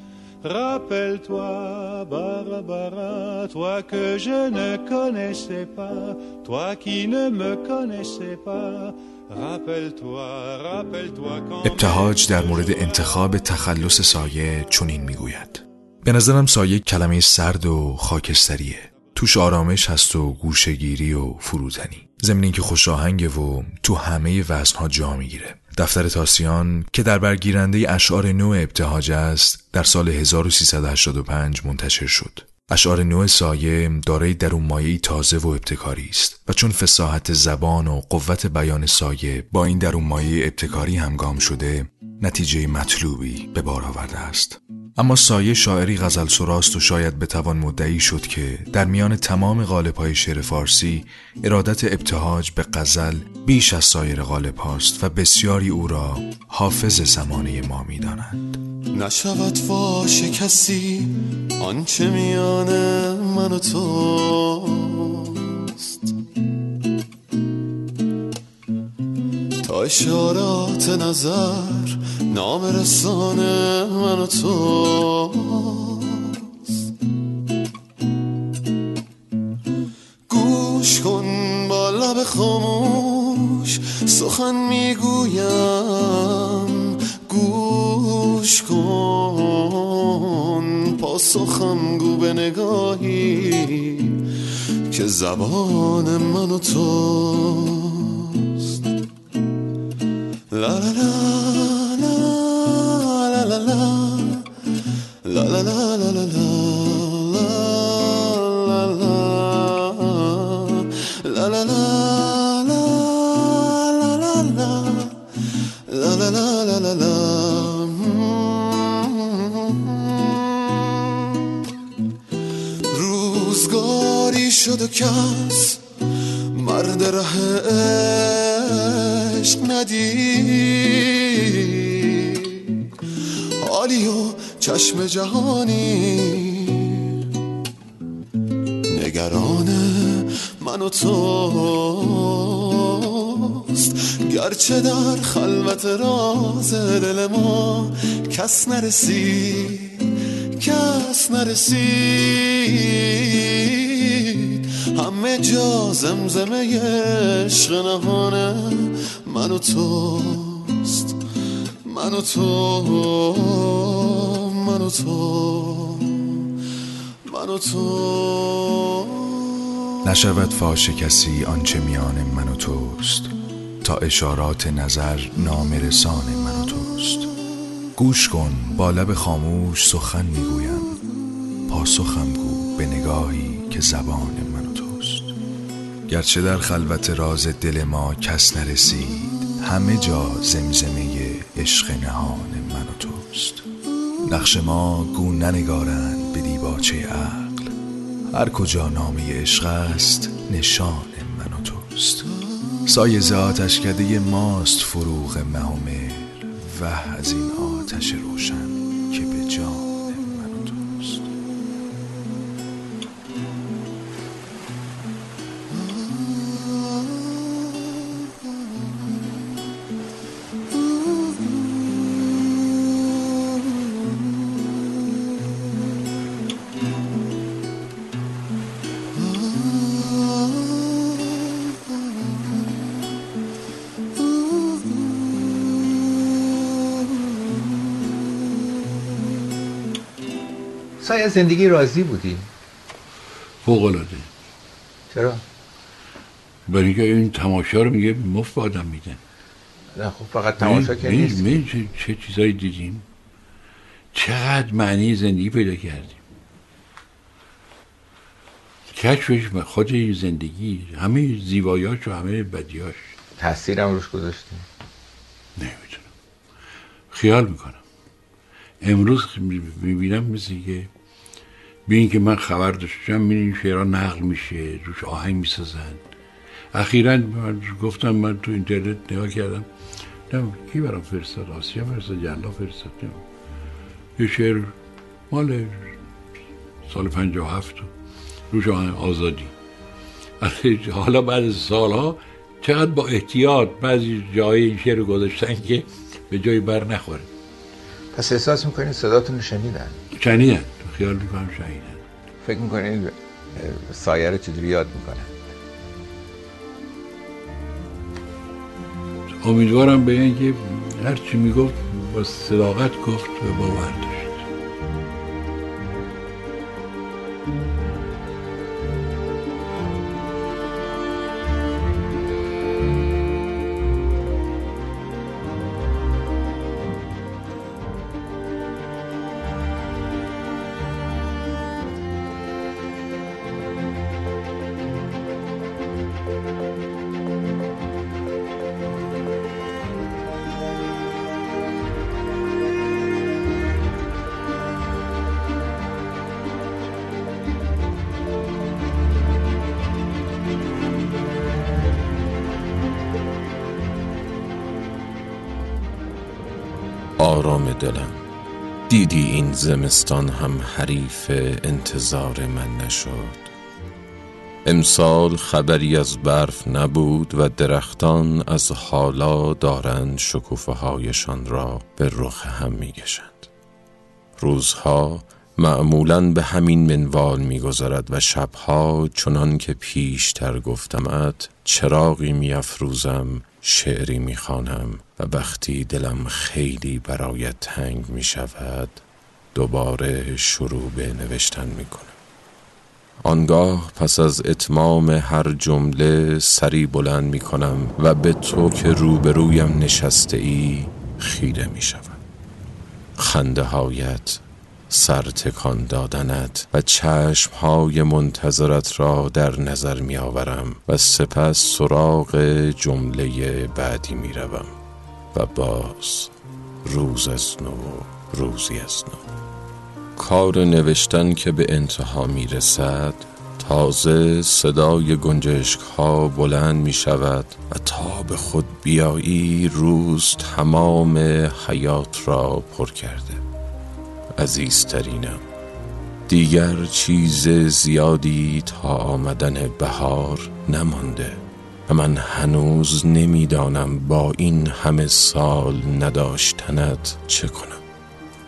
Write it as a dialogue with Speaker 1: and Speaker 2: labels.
Speaker 1: Rappelle-toi, Barbara, toi que je ne connaissais pas, toi qui ne me connaissais pas.
Speaker 2: ابتهاج در مورد انتخاب تخلص سایه چنین می‌گوید. به نظرم سایه کلمه سرد و خاکستریه. توش آرامش هست و گوشگیری و فروتنی زمینی که خوش آهنگه و تو همه وزنها جا می‌گیره. دفتر تاسیان که در برگیرنده اشعار نو ابتهاج است در سال 1385 منتشر شد. اشعار نوع سایه دارای درون مایه تازه و ابتکاری است و چون فساحت زبان و قوت بیان سایه با این درون مایه ابتکاری همگام شده نتیجه مطلوبی به بار آورده است. اما سایه شاعری غزل سراست و شاید بتوان مدعی شد که در میان تمام های شعر فارسی ارادت ابتهاج به غزل بیش از سایر غالب هاست و بسیاری او را حافظ زمانه ما می‌دانند
Speaker 3: نشود فاش کسی آنچه میان من و توست. تا اشارات نظر نام رسانه من و توست. گوش کن با لب خاموش سخن می‌گویم. گوش کن پاسخم گو به نگاهی که زبان من و توست. لا لا لا. لا لا لا لا لا روزگاری شد و کس مرد ره عشق ندید چشم جهانی. نگران من و توست. گرچه در خلوت راز دل ما کس نرسید کس نرسید. همه جا زمزمه عشق نهانه من و توست. من و تو من تو من تو.
Speaker 2: نشود فاش کسی آنچه میان من و توست تا اشارات نظر نامرسان من و توست. گوش کن با لب خاموش سخن می‌گویم پاسخم گو به نگاهی که زبان من و توست. گرچه در خلوت راز دل ما کس نرسید همه جا زمزمه عشق نهان من و توست. نقش ما گو ننگارند به دیباچه عقل. هر کجا نامه عشق است نشان من و توست. سایه ز کده ماست فروغ مه و از این آتش روشن که به جان
Speaker 4: از زندگی راضی بودی.
Speaker 5: فوق العاده
Speaker 4: چرا؟
Speaker 5: برای اینکه این تماشا رو میگه مفت به آدم میدن
Speaker 4: نه خب فقط تماشا که نیست.
Speaker 5: می- چه, چه چیزایی دیدیم؟ چقدر معنی زندگی پیدا کردیم. کشفش خود این زندگی همه زیبایاش و همه بدیاش
Speaker 4: تاثیرم روش گذاشتی؟
Speaker 5: نمی‌دونم. خیال می‌کنم. امروز می‌بینم مثل که به این که من خبر داشتم می این شعرها نقل میشه روش آهنگ می‌سازن. اخیرا من گفتم من تو اینترنت نگاه کردم نه کی برام فرستاد؟ آسیا فرستاد جلا فرستاد. یه شعر مال سال 57 روش آهنگ آزادی. حالا بعد سالها چقدر با احتیاط بعضی جای این شعر گذاشتن که به جای بر نخوره.
Speaker 4: پس احساس می‌کنین صداتون شنیدن؟
Speaker 5: شنیدن. خیال می‌کنم شنیدن
Speaker 4: فکر می‌کنین سایه رو چجوری یاد می‌کنن
Speaker 5: امیدوارم به این که هر چی می‌گفت با صداقت گفت و باور داشت
Speaker 6: آرام دلم دیدی این زمستان هم حریف انتظار من نشد امسال خبری از برف نبود و درختان از حالا دارند شکوفه هایشان را به رخ هم می کشند. روزها معمولا به همین منوال میگذرد و شبها چنان که پیشتر گفتمت چراغی میافروزم شعری می‌خوانم و وقتی دلم خیلی برایت تنگ می شود دوباره شروع به نوشتن می کنم آنگاه پس از اتمام هر جمله سری بلند می کنم و به تو که روبرویم نشسته ای خیره می شوم خنده هایت سر تکان دادنت و چشم های منتظرت را در نظر می آورم و سپس سراغ جمله بعدی می روم و باز روز از نو روزی از نو. کار نوشتن که به انتها می رسد تازه صدای گنجشک ها بلند می شود و تا به خود بیایی روز تمام حیات را پر کرده. عزیزترینم دیگر چیز زیادی تا آمدن بهار نمانده و من هنوز نمی‌دانم با این همه سال نداشتنت چه کنم.